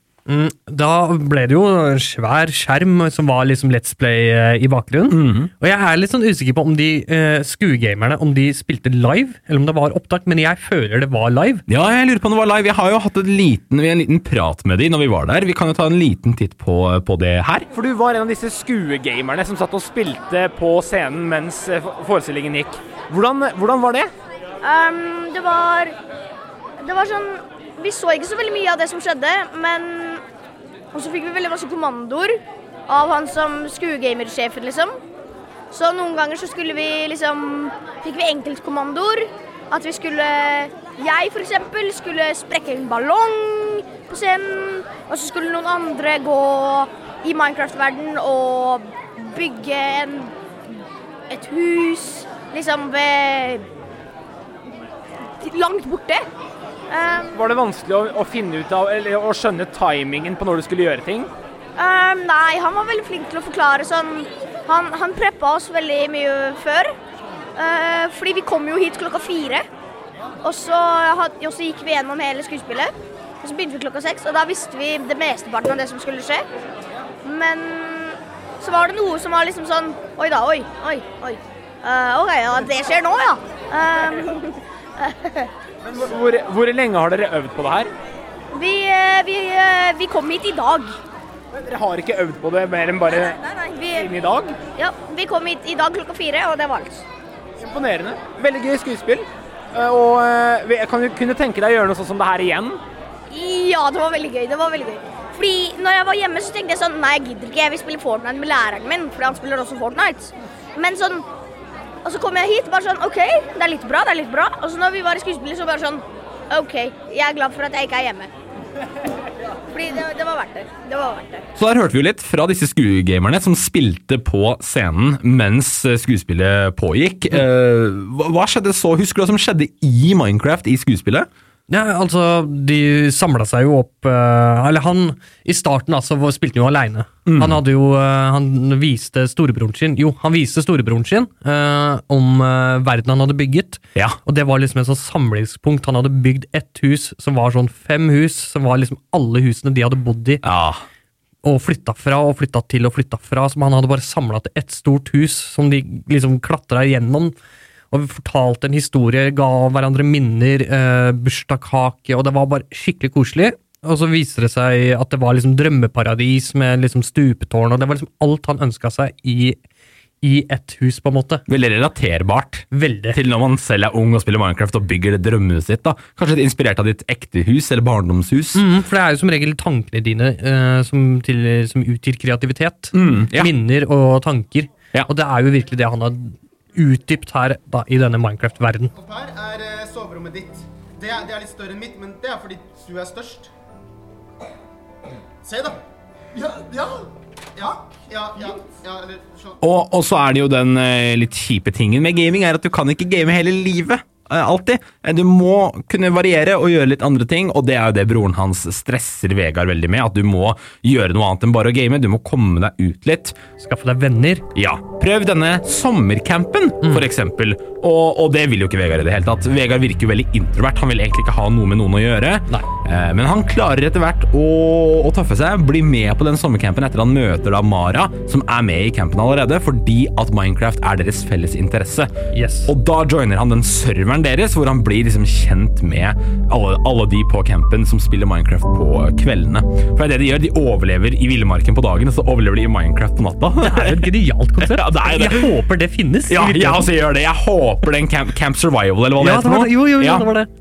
Mm, Da ble det jo en svær skjerm som var liksom Let's Play eh, i bakgrunnen. Og jeg er litt sånn usikker på om de uh, skuegamerne om de spilte live, eller om det var opptak, men jeg føler det var live. Ja, jeg lurer på om det var live. Jeg har jo hatt et liten, en liten prat med de når vi var der. Vi kan jo ta en liten titt på, på det her. For du var en av disse skuegamerne som satt og spilte på scenen mens eh, forestillingen gikk. Hvordan, hvordan var det? Um, det var Det var sånn Vi så ikke så veldig mye av det som skjedde, men Og så fikk vi veldig masse kommandoer av han som skuegamersjefen, liksom. Så noen ganger så skulle vi liksom Fikk vi enkeltkommandoer. At vi skulle Jeg for eksempel skulle sprekke en ballong på scenen. Og så skulle noen andre gå i Minecraft-verden og bygge en, et hus liksom ved langt borte. Um, Var det vanskelig å, å finne ut av, eller å skjønne timingen på når du skulle gjøre ting? um, nei, han var veldig flink til å forklare sånn Han, han preppa oss veldig mye før. Uh, fordi vi kom jo hit klokka fire. Og så, had, og så gikk vi gjennom hele skuespillet. Og så begynte vi klokka seks, og da visste vi det mesteparten av det som skulle skje. Men så var det noe som var liksom sånn Oi da, oi, oi, oi. Uh, OK, ja, det skjer nå, ja. Um, Men hvor- hvor, lenge har dere øvd på det her? vi, eh, vi, eh, vi kom hit i dag. Dere har ikke øvd på det mer enn bare Nei, nei, vi, i dag? Ja, vi kom hit i dag klokka fire, og det var alt. Imponerende. Veldig gøy skuespill. Eh, Og kan du kunne tenke deg å gjøre noe sånn som det her igjen? Ja, det var veldig gøy. det var veldig gøy. Fordi når jeg var hjemme, så tenkte jeg sånn Nei, jeg gidder ikke. Jeg vil spille Fortnite med læreren min, fordi han spiller også Fortnite. Men sånn Og så kom jeg hit, bare sånn OK, det er litt bra, det er litt bra. Og så når vi var i skuespillet, så bare sånn OK, jeg er glad for at jeg ikke er hjemme. Fordi det, det var verdt det. Det var verdt det. Så der hørte vi jo litt fra disse skuegamerne som spilte på scenen mens eh, skuespillet pågikk. Eh, hva, skjedde så? Husker du hva som skjedde i Minecraft i skuespillet? Ja, altså, de samla seg jo opp eh, Eller han I starten altså, spilte han jo aleine. Han hadde jo eh, Han viste storebroren sin Jo, han viste storebroren sin uh, om uh, verden han hadde bygget. Ja. Og det var liksom et sånn samlingspunkt. Han hadde bygd ett hus som var sånn fem hus, som var liksom alle husene de hadde bodd i. Ja. Og flytta fra og flytta til og flytta fra. Som han hadde bare samla til ett stort hus som de liksom klatra igjennom. Og vi fortalte en historie, ga hverandre minner, eh, bursdagskake, og det var bare skikkelig koselig. Og så viste det seg at det var liksom drømmeparadis med liksom stupetårn, og det var liksom alt han ønska seg i, i ett hus, på en måte. Veldig relaterbart Veldig. til når man selv er ung og spiller Minecraft og bygger det drømmehuset sitt. da. Kanskje litt inspirert av ditt ekte hus eller barndomshus. Mm, for det er jo som regel tankene dine eh, som, til, som utgir kreativitet. Mm, ja. Minner og tanker. Ja. Og det er jo virkelig det han har utdypt her da, i denne Minecraft-verden. Her er eh, soverommet ditt. Det er, det er litt større enn mitt, men det er fordi du er størst. Se, da. Ja, ja. Ja, ja, ja, ja eller. Og, og så er det jo den eh, litt kjipe tingen med gaming, er at du kan ikke game hele livet. Eh, alltid. Eh, Du må kunne variere og gjøre litt andre ting, og det er jo det broren hans stresser Vegard veldig med. At du må gjøre noe annet enn bare å game. Du må komme deg ut litt. Skaffe deg venner. Ja, prøv denne sommercampen, for eksempel. Og, og det vil jo ikke Vegard i det hele tatt. Vegard virker jo veldig introvert. Han vil egentlig ikke ha noe med noen å gjøre. Nei. Eh, Men han klarer etter hvert å, å tøffe seg, bli med på den sommercampen etter han møter da Mara, som er med i campen allerede, fordi at Minecraft er deres felles interesse. Yes. Og da joiner han den serveren deres, hvor han blir liksom kjent med alle, alle de på campen som spiller Minecraft på kveldene. For det er det de gjør, de overlever i villmarken på dagen, og så overlever de i Minecraft på natta. Det er jo et genialt konsept. Ja. Jeg håper det finnes. Ja, jeg virkeligheten. også gjør det. Jeg håper den Camp, camp Survival, eller hva det Ja, heter det var. Jo, jo, jo, Ja. det var det.